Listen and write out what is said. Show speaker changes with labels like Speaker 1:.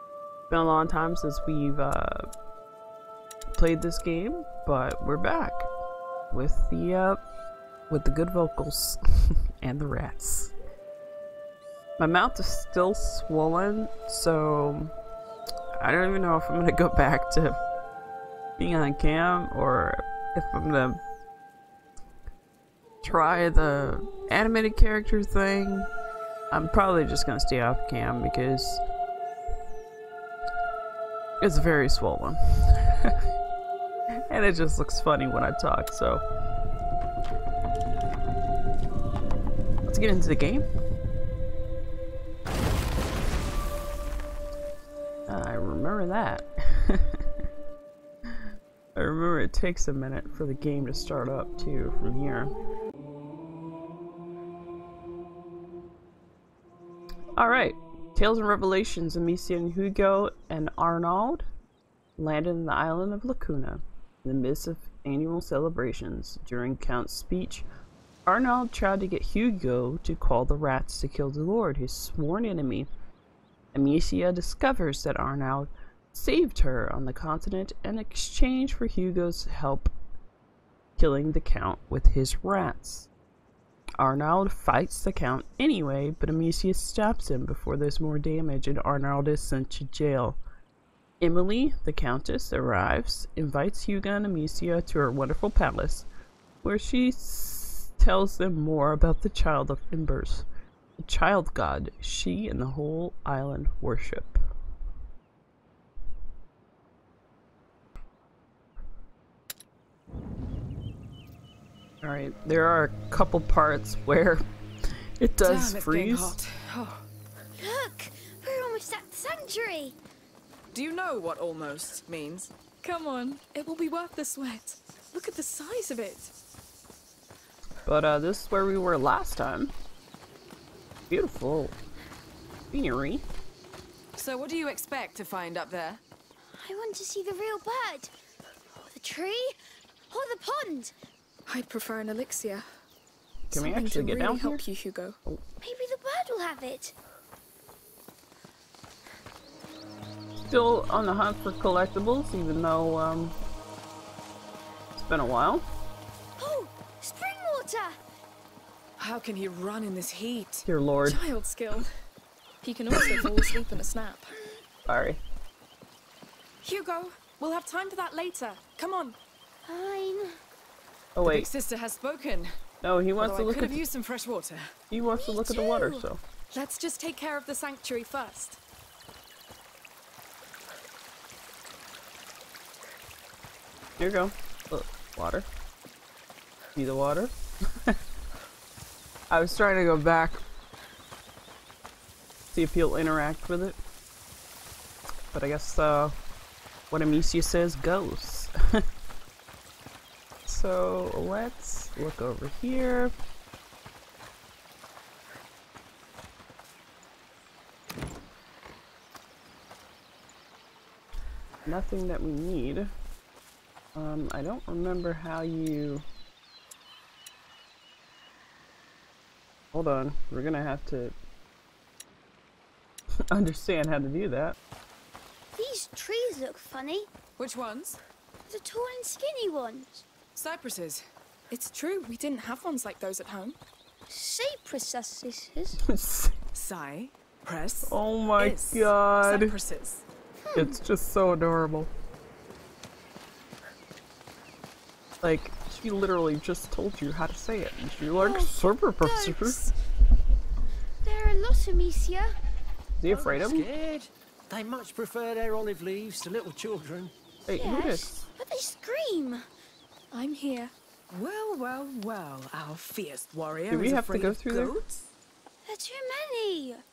Speaker 1: It's been a long time since we've uh, played this game, but we're back with the uh, with the good vocals and the rats. My mouth is still swollen, so I don't even know if I'm gonna go back to being on cam or if I'm gonna try the animated character thing. I'm probably just gonna stay off cam because it's very swollen. and it just looks funny when I talk, so. Let's get into the game. I remember that. I remember it takes a minute for the game to start up too from here. Alright. Tales and Revelations, Amicia and Hugo and Arnaud landed in the island of La Cuna in the midst of annual celebrations. During Count's speech, Arnaud tried to get Hugo to call the rats to kill the Lord, his sworn enemy. Amicia discovers that Arnaud saved her on the continent in exchange for Hugo's help killing the Count with his rats. Arnaud fights the Count anyway, but Amicia stops him before there's more damage and Arnaud is sent to jail. Emilie, the Countess, arrives, invites Hugo and Amicia to her wonderful palace, where she tells them more about the Child of Embers, the child god she and the whole island worship. Alright, there are a couple parts where it does
Speaker 2: Damn,
Speaker 1: freeze.
Speaker 2: Oh.
Speaker 3: Look! We're almost at the sanctuary!
Speaker 2: Do you know what almost means?
Speaker 4: Come on, it will be worth the sweat. Look at the size of it.
Speaker 1: But uh, this is where we were last time. Beautiful scenery.
Speaker 2: So what do you expect to find up there?
Speaker 3: I want to see the real bird. Or the tree. Or the pond.
Speaker 4: I'd prefer an elixir.
Speaker 1: Can we actually
Speaker 4: to
Speaker 1: get
Speaker 4: really
Speaker 1: down
Speaker 4: help
Speaker 1: here?
Speaker 4: you, Hugo.
Speaker 3: Maybe the bird will have it.
Speaker 1: Still on the hunt for collectibles, even though um, it's been a while.
Speaker 3: Oh! Spring water!
Speaker 2: How can he run in this heat?
Speaker 1: Dear Lord,
Speaker 4: Child skill. He can also fall asleep in a snap.
Speaker 1: sorry.
Speaker 4: Hugo, we'll have time for that later. Come on.
Speaker 3: Fine.
Speaker 1: Oh
Speaker 2: Big
Speaker 1: wait,
Speaker 2: sister has spoken.
Speaker 1: no, he wants
Speaker 2: Although
Speaker 1: to
Speaker 2: I
Speaker 1: look
Speaker 2: could
Speaker 1: at
Speaker 2: have used some fresh water.
Speaker 1: he wants to
Speaker 3: Me
Speaker 1: look at the water. So
Speaker 4: Let's just take care of the sanctuary first.
Speaker 1: here you go. Look, water. See the water? I was trying to go back, see if he'll interact with it, but I guess uh, what Amicia says goes. so let's look over here. Nothing that we need. Um, I don't remember how you... Hold on, we're gonna have to understand how to do that.
Speaker 3: These trees look funny.
Speaker 2: Which ones?
Speaker 3: The tall and skinny ones.
Speaker 2: Cypresses.
Speaker 4: It's true, we didn't have ones like those at home.
Speaker 3: Cypresses.
Speaker 2: Cy. Press.
Speaker 1: oh my
Speaker 2: is
Speaker 1: god,
Speaker 2: Cypresses.
Speaker 1: it's just so adorable. Like, she literally just told you how to say it. and She like
Speaker 3: Oh,
Speaker 1: super Is
Speaker 3: Goats. There are a lot, Amicia.
Speaker 1: he afraid of oh, him?
Speaker 5: Scared? They much prefer their olive leaves to little children.
Speaker 1: Wait,
Speaker 3: Yes,
Speaker 1: is?
Speaker 3: but they scream.
Speaker 4: I'm here.
Speaker 2: Well, well, well, our fierce warrior
Speaker 1: Do we
Speaker 2: is
Speaker 1: have to go through there?
Speaker 2: goats?
Speaker 3: There are too many.